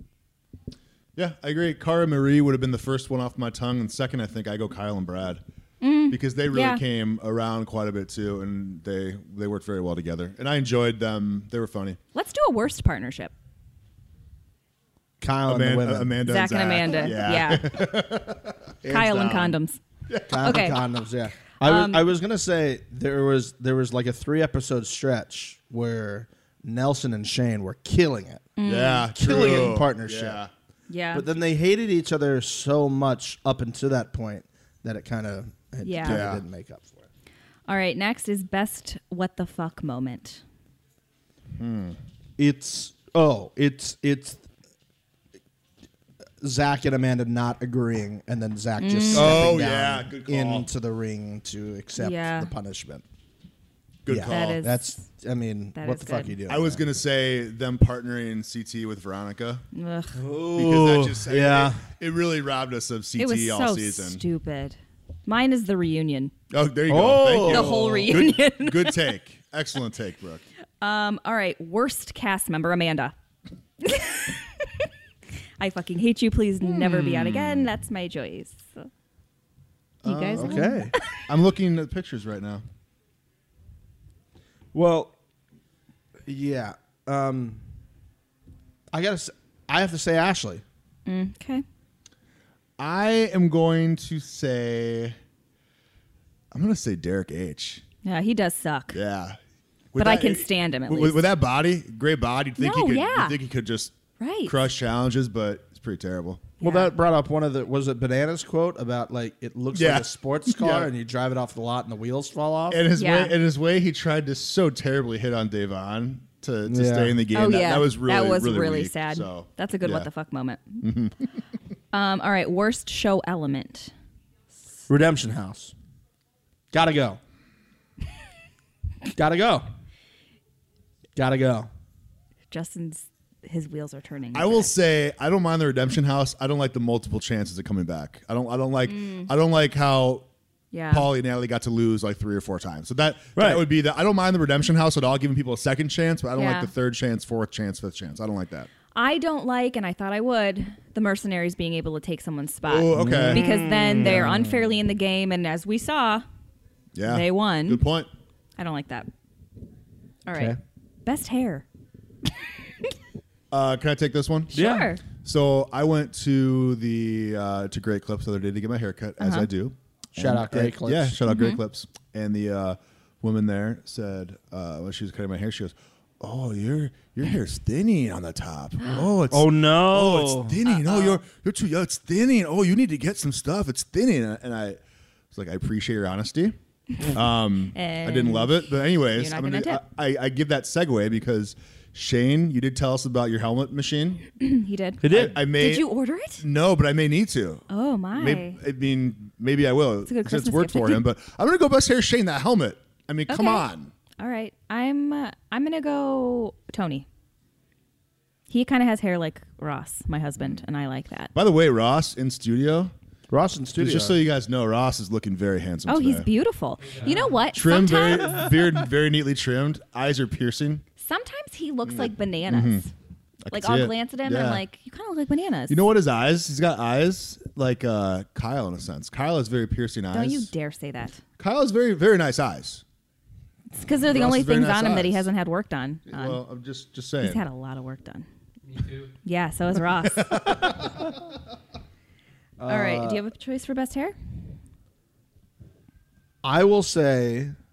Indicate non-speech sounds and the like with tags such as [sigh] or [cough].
Yeah, I agree. Cara Marie would have been the first one off my tongue, and second, I think I go Kyle and Brad because they really Mm. yeah. came around quite a bit too, and they they worked very well together. And I enjoyed them; they were funny. Let's do a worst partnership. Kyle and the Amanda, women. Amanda Zach, and Zach. Amanda. Yeah. [laughs] Yeah. Kyle and down. condoms. Kyle Okay. Um, and condoms, yeah. I was, I was gonna say there was there was like a three episode stretch where Nelson and Shane were killing it, Mm. Yeah, killing it true. in partnership. Yeah. Yeah. But then they hated each other so much up until that point that it kind of Yeah. Yeah. didn't make up for it. All right, next is best what the fuck moment. It's oh, it's it's Zach and Amanda not agreeing, and then Zach Mm. just stepping Oh, down yeah, good call. into the ring to accept Yeah. the punishment. Good Yeah. call. That is- That's I mean, That what is the fuck good. you doing? I was man? gonna say them partnering CT with Veronica Ugh. because Ooh, that just yeah. it, it really robbed us of CT It was E all so season. stupid. Mine is the reunion. Oh, there you Oh. go. Thank you. The whole reunion. [laughs] Good, good take. Excellent take, Brooke. Um, all right, worst cast member, Amanda. [laughs] I fucking hate you. Please never be out Hmm. again. That's my choice. You Uh, guys know? [laughs] Okay. I'm looking at pictures right now. well, yeah. Um, I gotta. s- I have to say Ashley. mm, Okay. I am going to say. I'm going to say Derek H. Yeah, he does suck. Yeah. But I can stand him at with, least. with that body, great body. You'd think No, he could, yeah. you'd think he could just Right. crush challenges, but it's pretty terrible. Well, Yeah. that brought up one of the was it bananas quote about like it looks Yeah. like a sports car [laughs] Yeah. and you drive it off the lot and the wheels fall off. And his Yeah. way, and his way, he tried to so terribly hit on Devon to, to Yeah. stay in the game. Oh that, yeah, that was really that was really, really, weak, sad. So That's a good yeah. Mm-hmm. what the fuck moment. [laughs] um, all right, worst show element. Redemption House. Gotta go. Gotta go. Gotta go. Justin's his wheels are turning. I will say I don't mind the Redemption House. I don't like the multiple chances of coming back. I don't. I don't like. Mm. I don't like how. Yeah. Paulie and Natalie got to lose like three or four times. So that Right. that would be the I don't mind the redemption house at all, giving people a second chance, but I don't Yeah. like the third chance, fourth chance, fifth chance. I don't like that. I don't like, and I thought I would, the mercenaries being able to take someone's spot. Oh, Mm. okay. Because then they're unfairly in the game, and as we saw, Yeah. They won. Good point. I don't like that. All right, Okay. best hair. Uh, can I take this one? Yeah. Sure. So I went to the uh, to Great Clips the other day to get my haircut, as Uh-huh. I do. Shout out Great uh, Clips. Yeah, shout out Mm-hmm. Great Clips. And the uh, woman there said uh, when she was cutting my hair, she goes, "Oh, your your hair's thinning on [gasps] the top. Oh, it's no. Oh, it's thinning. Oh, uh-uh. you're you're too young. It's thinning. Oh, you need to get some stuff. It's thinning. And I- And I was like, I appreciate your honesty. Um, I didn't And love it, but anyways, you're not I'm gonna, gonna tip. I, I, I give that segue because Shane, you did tell us about your helmet machine. he did. He did. I may Did you order it? no, but I may need to. Oh my. Maybe, I mean, maybe I will. It's a good Christmas worked gift. for him, but I'm gonna go best hair Shane that helmet. I mean, come Okay. on. All right, I'm uh, I'm gonna go Tony. He kind of has hair like Ross, my husband, and I like that. By the way, Ross in studio. Ross in studio. Just so you guys know, Ross is looking very handsome. Oh, he's today. beautiful. You know what? trimmed, very, sometimes, beard very [laughs] neatly trimmed. Eyes are piercing. sometimes he looks like bananas. Mm-hmm. I can Like see I'll it. glance at him and Yeah. I'm like, you kind of look like bananas. You know what? His eyes. He's got eyes like uh, Kyle in a sense. Kyle has very piercing eyes. Don't you dare say that. Kyle has very very nice eyes. It's because they're the Ross only is very things nice on him that he eyes. hasn't had work done. on. Well, I'm just just He's saying. had a lot of work done. Me too. Yeah, so is [laughs] Ross. All right. Uh, Do you have a choice for best hair? I will say,